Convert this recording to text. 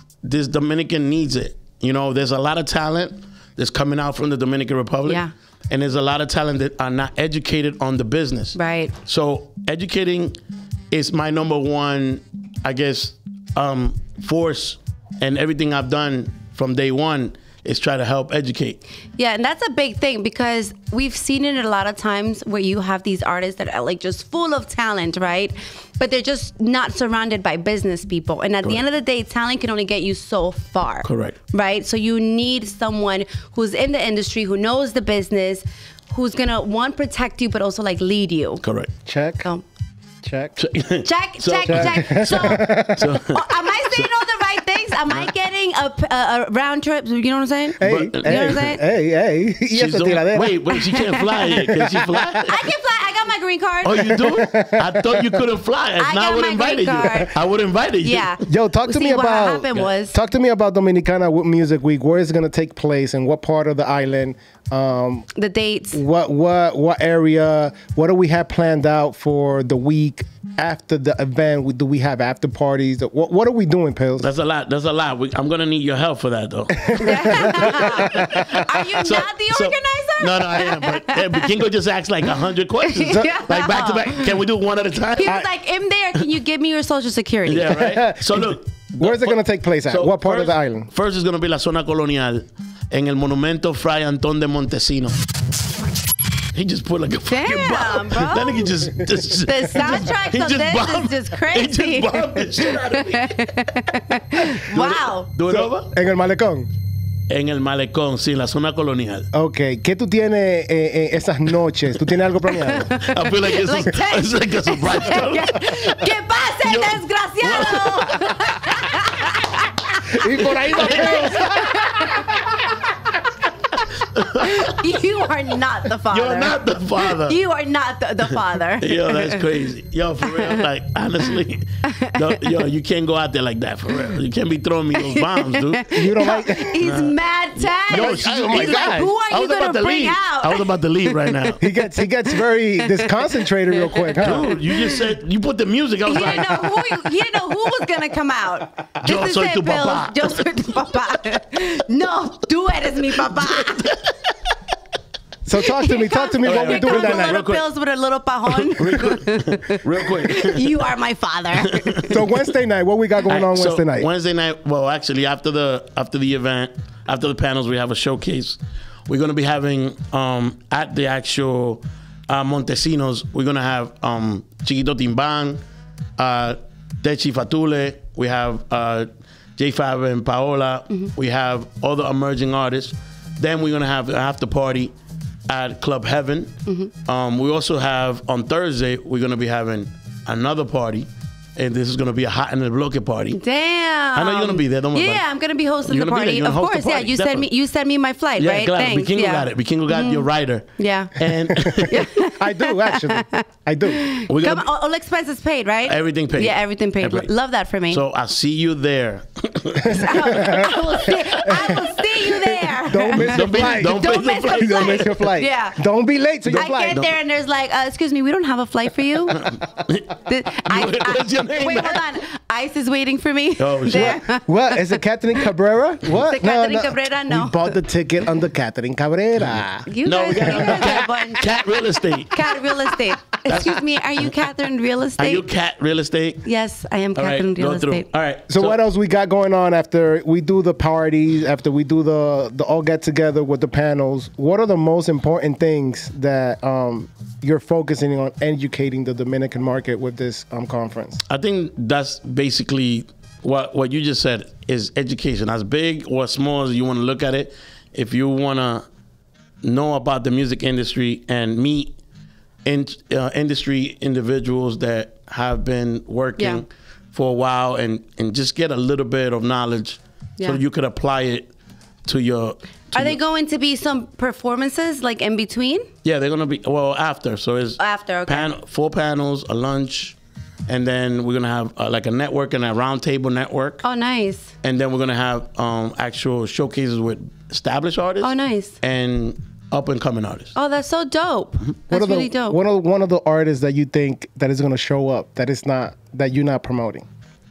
this Dominican needs it. You know, there's a lot of talent that's coming out from the Dominican Republic. Yeah. And there's a lot of talent that are not educated on the business. Right. So educating is my number one, I guess, um, force, and everything I've done from day one is try to help educate. Yeah, and that's a big thing because we've seen it a lot of times where you have these artists that are like just full of talent, right? But they're just not surrounded by business people. And at the end of the day, talent can only get you so far. Correct. Right? So you need someone who's in the industry, who knows the business, who's gonna one protect you but also like lead you. Correct. Check. So Check. check, So- check, check. So So, oh, am I saying all the right things? Am I getting a, a, a round trip? You know what I'm saying? Hey, But- hey, You know what I'm saying? hey, hey. She's esa wait, wait, she can't fly yet. Can she fly? I can fly. I got my green card. Oh, you do? I thought you couldn't fly. If I not, I would my invite you. card. I would invite you. Yeah. Yo, talk to See, me what about happened was talk to me about Dominicana Music Week. Where is it going to take place and what part of the island? Um, the dates. what what what area? What do we have planned out for the week after the event? Do we have after parties? What what are we doing, Pills? That's a lot. That's a lot. We, I'm gonna need your help for that, though. Are you So- not the so- organizer? No, no, I am. But but Kingo just asked like a hundred questions, Yeah. like back to back. Can we do one at a time? He was like, "In there, can you give me your social security?" Yeah, right. So look, Where is it going to take place at? so what part of the island? First is gonna be la zona colonial, en el monumento Fray Antón de Montesino. He just put like a fucking Damn, bomb. bro. That nigga just, just The soundtrack he of this is just crazy. He just bombed the shit out of me. Wow. Do it over. En el malecón. En el malecón, sí, en la zona colonial. Ok, ¿qué tú tienes eh, eh, esas noches? ¿Tú tienes algo planeado? I feel like it's, Like a, it's like a surprise. ¿Qué pasa, Yo- desgraciado? y por ahí va Pills. you are not the father. You're not the father. You are not the, the father. Yo, that's crazy. Yo, for real, like honestly, no, yo, you can't go out there like that for real. You can't be throwing me those bombs, dude. You don't like He's mad tagged. Yo, oh He's oh my like, God. who are you was about gonna to bring leave. out? I was about to leave right now. he gets he gets very disconcentrated real quick, huh? Dude, you just said you put the music. I was He didn't know who you, he didn't know who was gonna come out. Yo soy tu papá. Yo soy tu papá. No, tú eres mi papá. So talk to me. Talk to me. What we Here doing that night? little Real quick. pills with a little pajon. Real quick. you are my father. So Wednesday night, what we got going on So, Wednesday night? Wednesday night. Well, actually, after the after the event, after the panels, we have a showcase. We're gonna be having um, at the actual uh, Montesinos. We're gonna have um, Chiquito Timban, uh, Dechi Fatule. We have uh, J5 and Paola. We have other emerging artists. Then we're gonna have an after party at Club Heaven. Um, we also have on Thursday. We're gonna be having another party. And this is gonna be a hot in the bloque party. Damn. I know you're gonna be there, don't worry Yeah, about it. I'm gonna be hosting You're the gonna be there, party. Of gonna host the course, yeah. party, You send me. You send me my flight, Yeah, right? claro. Thanks. Vikingo yeah. Mm-hmm. got it. Vikingo got your rider. Yeah. And I do actually. I do. we're Come, gonna all, all expenses paid, right? Everything paid. Yeah, everything paid. Everything. Love that for me. so I'll see you there. I, will see, I will see you there. Don't miss your flight. don't Don't miss the Don't flight. miss your flight. Yeah. Don't be late to your I flight. get there and there's like, uh, excuse me, we don't have a flight for you. The- I- I- your name, Wait, man? hold on. Ice is waiting for me. Oh, shit. there. What is it, Catherine Cabrera? What? Is it Catherine Cabrera? No. We bought the ticket under Catherine Cabrera. You no, guys, we got you it. guys are a bunch. cat real estate. Cat real estate. Excuse me, are you Catherine real Estate? Are you cat real estate? yes, I am All right, Catherine real go through. estate. All right. So, what else we got going on after we do the parties, after we do the the all get together with the panels? What are the most important things that um, you're focusing on educating the Dominican market with this um, conference? I think that's basically what what you just said is education. As big or small as you want to look at it, if you want to know about the music industry and meet in, uh, industry individuals that have been working Yeah. for a while and and just get a little bit of knowledge Yeah. so you could apply it to your. to Are they your- going to be some performances like in between? Yeah, they're gonna be well after. So it's After, okay. pan, four panels, a lunch, and then we're gonna have uh, like a network and a roundtable network, Oh, nice. and then we're gonna have um, actual showcases with established artists. Oh, nice. And up and coming artists. Oh, that's so dope. Mm-hmm. What That's are the really dope. one of one of the artists that you think that is going to show up that is not that you're not promoting?